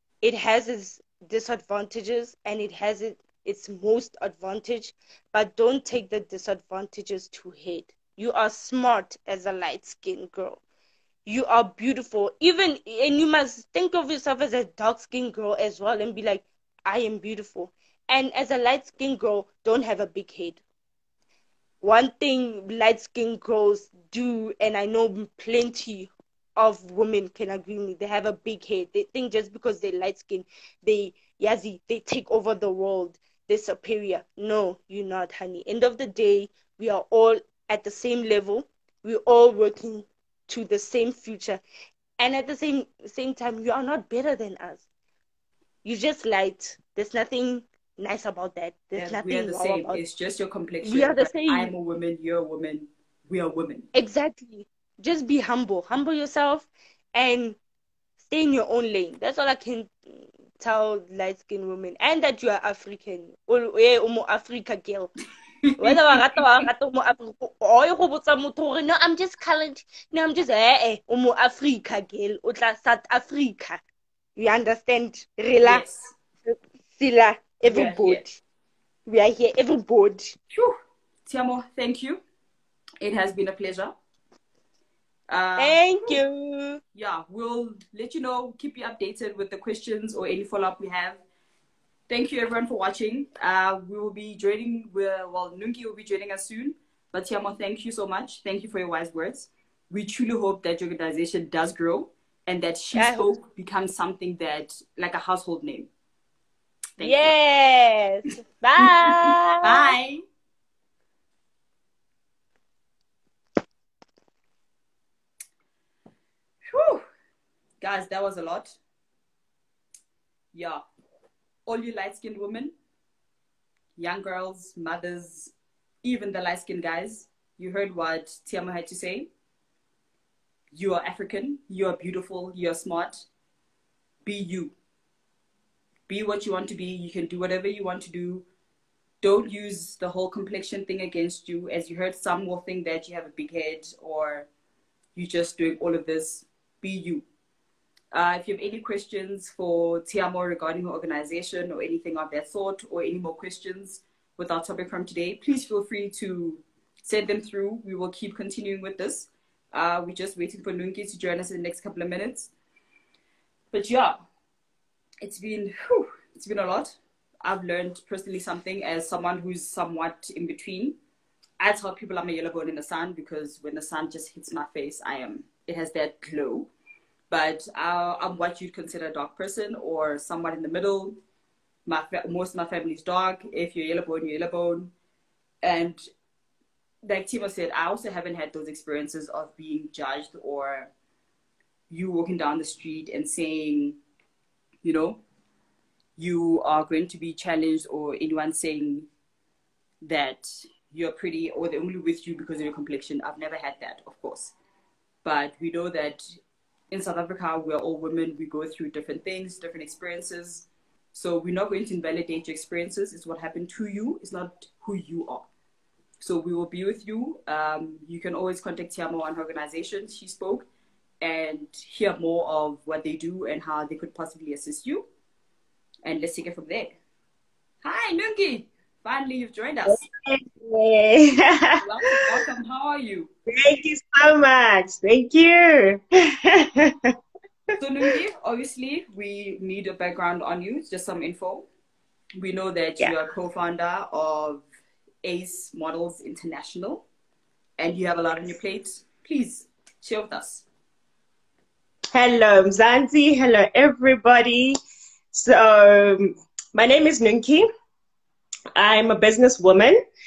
it has its disadvantages and it has it, its most advantage, but don't take the disadvantages to head. You are smart as a light skinned girl. You are beautiful. Even and you must think of yourself as a dark skinned girl as well and be like, I am beautiful. And as a light skinned girl, don't have a big head. One thing light skinned girls do, and I know plenty of women can agree with me, they have a big head. They think just because they're light skinned, they yazi, they take over the world. They're superior. No, you're not, honey. End of the day, we are all at the same level. We're all working to the same future. And at the same same time, you are not better than us. You're just light. There's nothing nice about that. There's Yeah, we nothing are the same. about It's just your complexion. We are the same. I'm a woman, you're a woman, we are women. Exactly. Just be humble. Humble yourself and stay in your own lane. That's all I can tell light skinned women. And that you are African. Eh, o Africa girl. Whether wa rata wa rata o mo Africa. O go botsa motho No, I'm just colored. No, I'm just eh eh o mo Africa girl. O tla South Africa. You understand? Relax. Yes. sila everybody. We are here everybody. Tshiamo, thank you. It has been a pleasure. Uh, Thank you. yeah, we'll let you know, keep you updated with the questions or any follow up we have. Thank you everyone for watching. Uh, we will be joining, well, Nunki will be joining us soon. But Tshiamo, thank you so much. Thank you for your wise words. We truly hope that your organization does grow and that She hope Spoke becomes something that, like a household name. Thank you. yes. Bye. Bye. Whew. Guys, that was a lot. Yeah. All you light skinned women, young girls, mothers, even the light skinned guys, you heard what Tshiamo had to say. You are African, you are beautiful, you are smart. Be you. Be what you want to be. You can do whatever you want to do don't use the whole complexion thing against you. As you heard, some will think that you have a big head or you're just doing all of this. Be you. Uh, if you have any questions for Tshiamo regarding her organization or anything of that sort, or any more questions with our topic from today, please feel free to send them through. We will keep continuing with this. Uh, we're just waiting for Nunki to join us in the next couple of minutes. But yeah, it's been whew, it's been a lot. I've learned personally something as someone who's somewhat in between. I tell people I'm a yellow bone in the sun because when the sun just hits my face, I am it has that glow. But uh, I'm what you'd consider a dark person or somewhat in the middle. My most of my family's dark. If you're yellow bone, you're yellow bone. And like Tshiamo said, I also haven't had those experiences of being judged or you walking down the street and saying, you know, you are going to be challenged or anyone saying that you're pretty or they're only with you because of your complexion. I've never had that, of course. But we know that in South Africa, we're all women. We go through different things, different experiences. So we're not going to invalidate your experiences. It's what happened to you. It's not who you are. So we will be with you. Um, you can always contact Tshiamo and her organization. She spoke and hear more of what they do and how they could possibly assist you. and let's take it from there. Hi, Nunki. Finally, you've joined us. Hey. Welcome, welcome. How are you? Thank you so much. Thank you. So, Nunki, obviously, we need a background on you, just some info. We know that Yeah. you are co-founder of Ace Models International, and you have a lot on your plate. Please share with us. Hello, Mzansi. Hello, everybody. So, my name is Nunki. I'm a businesswoman.